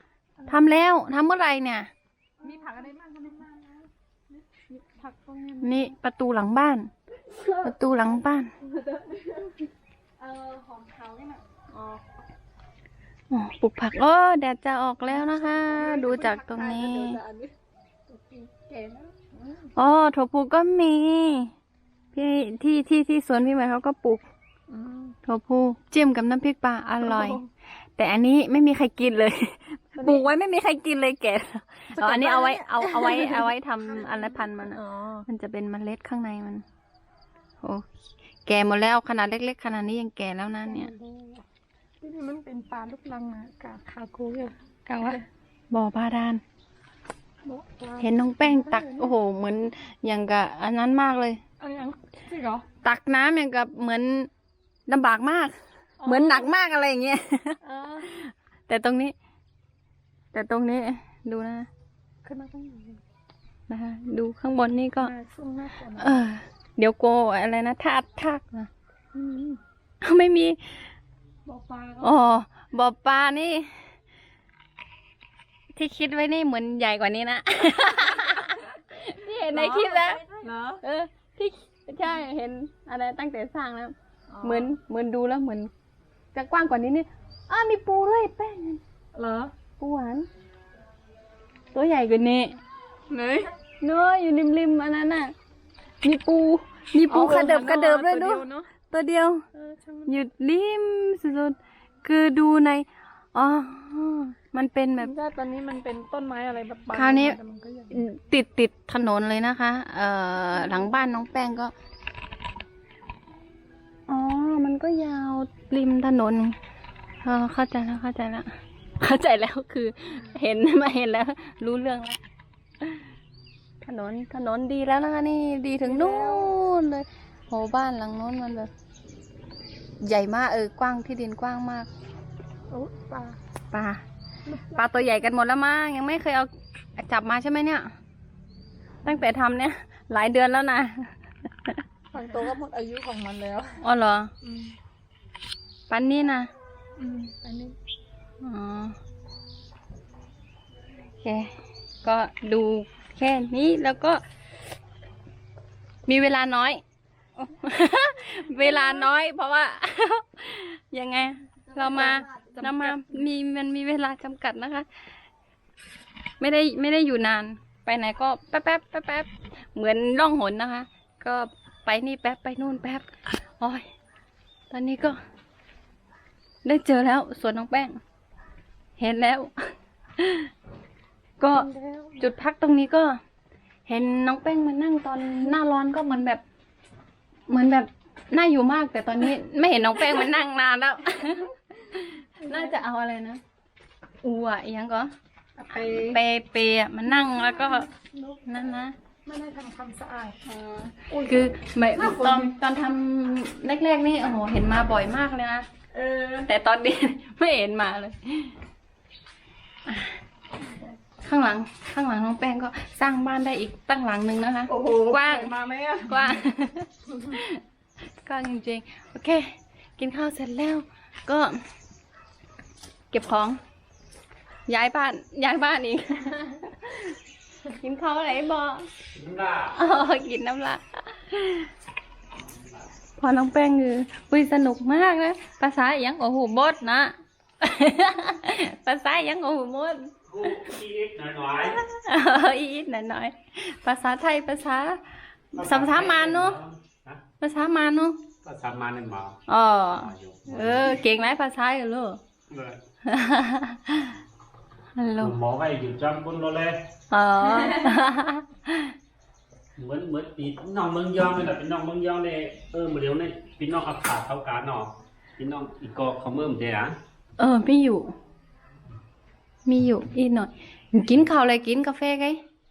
ทำแล้วทำเมื่อไหร่เนี่ย มีผักอะไรบ้างอะไรบ้างนะมี ผักตรงนี้นี่ประตูหลังบ้าน ประตูหลังบ้าน เออหอมขาวนี่น่ะอ๋ออ๋อปลูกผักโอ้แดดจะออกแล้วนะคะ ดูจากตรงนี้เดี๋ยวจะอันนี้เก๋นะอ๋อถั่วพูก็มีพี่ที่ที่ที่สวนพี่ใหม่เขาก็ปลูกถั่วพูจิ้มกับน้ำพริกปลาอร่อย แต่อันนี้ไม่มีใครกินเลย ปลูกไว้ไม่มีใครกินเลยแกะอ๋ออันนี้เอาไว้เอาเอาไว้เอาไว้ทำอะไรพันธุ์มันอะอ๋อมันจะเป็นเมล็ดข้างในมัน โอ้แก่หมดแล้วขนาดเล็ก ๆ ขนาดนี้ยังแก่แล้วนะเนี่ยที่นี่มันเป็นปลาลูกลังอะกาคาโก้เนี่ยกาวะบ่อบาดาลเห็นน้องแป้งตักโอ้โห เหมือนอย่างกับอันนั้นมากเลยอันยังจริงเหรอตักน้ำอย่างกับเหมือนลำบากมาก เหมือนหนักมากอะไรอย่างเงี้ยอ๋อแต่ตรงนี้ แต่ตรงนี้ดูนะ ขึ้นมาต้องอยู่นะคะดูข้างบนนี่ก็มาซุ่มหน้าก่อนนะเออ เดี๋ยวโกอะไรนะทาดทากนะไม่มีบอกปลาก็อ๋อบ่อปลานี่ ที่คิดไว้นี่เหมือนใหญ่กว่านี้นะที่เห็นในคลิปแล้วเหรอเออ ที่ใช่เห็นอะไรตั้งแต่สร้างแล้วเหมือนเหมือนดูแล้วเหมือนจะกว้างกว่านี้นี่อ้ามีปูด้วยแป้งเหรอ ปูหวานตัวใหญ่กว่านี้ไหนเนื้อะอยู่ริมริมๆอันนั้นน่ะมีปูมีปูกระเดิบกระเดิบเลยดูตัวเดียวเออช่างหยุดริมสุดๆคือดูในอ๋อมันเป็นแบบมันตอนนี้มันเป็นต้นไม้อะไรแบบบงคราวนี้แต่มันก็ยังติดติดถนนเลยนะคะ เอ่อหลังบ้านน้องแป้งก็อ๋อมันก็ยาวริมถนนเออเข้าใจแล้วเข้าใจแล้ว เข้าใจแล้วคือ เห็นมาเห็นแล้ว รู้เรื่องแล้วถนนถนนดีแล้วนะคะนี่ดีถึงนู่นเลยโหบ้านหลังโน้นมันแบบ ใหญ่มากเออกว้างที่ดินกว้างมากโอ้ปลาปลาปลาตัวใหญ่กันหมดแล้วมั้งยังไม่เคยเอาจับมาใช่ไหมเนี่ย ตั้งแต่ทำเนี่ย หลายเดือนแล้วนะบางตัวก็หมดอายุของมันแล้วอ๋อเหรออืมปันนี่นะอืมอันนี้ อ๋อโอเค ก็ดูแค่นี้แล้วก็ มีเวลาน้อย เวลาน้อย เพราะว่า ยังไง เรามาเรามามีมันมีเวลาจำกัดนะคะ ไม่ได้ไม่ได้อยู่นาน ไปไหนก็แป๊บแป๊บแป๊บแป๊บเหมือนล่องหนนะคะ ก็ไปนี่แป๊บไปนู่นแป๊บโอ้ยตอนนี้ก็ได้เจอแล้วสวนน้องแป้ง เห็นแล้ว ก็จุดพักตรงนี้ก็ เห็นน้องแป้งมานั่งตอนหน้าร้อนก็เหมือนแบบ เหมือนแบบน่าอยู่มาก แต่ตอนนี้ไม่เห็นน้องแป้งมานั่งนานแล้ว น่าจะเอาอะไรนะอูอะอีหยังก็ไปเปเปอะมานั่งแล้วก็นั่นนะไม่ได้ทำความสะอาดคือไม่ตอนตอนทำแรกๆนี่โอ้โหเห็นมาบ่อยมากเลยนะเออแต่ตอนนี้ไม่เห็นมาเลยอะ ข้างหลังข้างหลังน้องแป้งก็สร้างบ้านได้อีกตั้งหลังหนึ่งนะคะโอ้โหกว้างมาไหมอะกว้างกว้างจริงๆโอเค กินข้าวเสร็จแล้วก็ เก็บของ ย้ายบ้าน ย้ายบ้านอีก กินข้าวอะไรบอกอ๋อกินน้ำละพอน้องแป้งคือคุยสนุกมากนะ ภาษาอหยังโอ้โหบดนะ ภาษาอหยังโอ้โหบดกูอีกหน่อยอีดหน่อยๆภาษาไทยภาษาๆภาษามานเนอะฮะภาษามานเนาะภาษามานนี่มาอ๋อมาอยู่เออ เก่งหลายภาษาอยู่ลูกเลยฮัลโหลหมอไว้อยู่จำบนรถเลยอ๋อเหมือนเหมือนปีน้องเมืองยองนี่แหละเป็นน้องเมืองยองเนี่ยเออมาเร็วเนี่ยพี่น้องอาขาดเท่ากันเนาะพี่น้องอีกอเขาเมื่อมเดีย เออไม่อยู่ มีอยู่อีกหน่อย กินข้าวอะไรกินกาแฟไง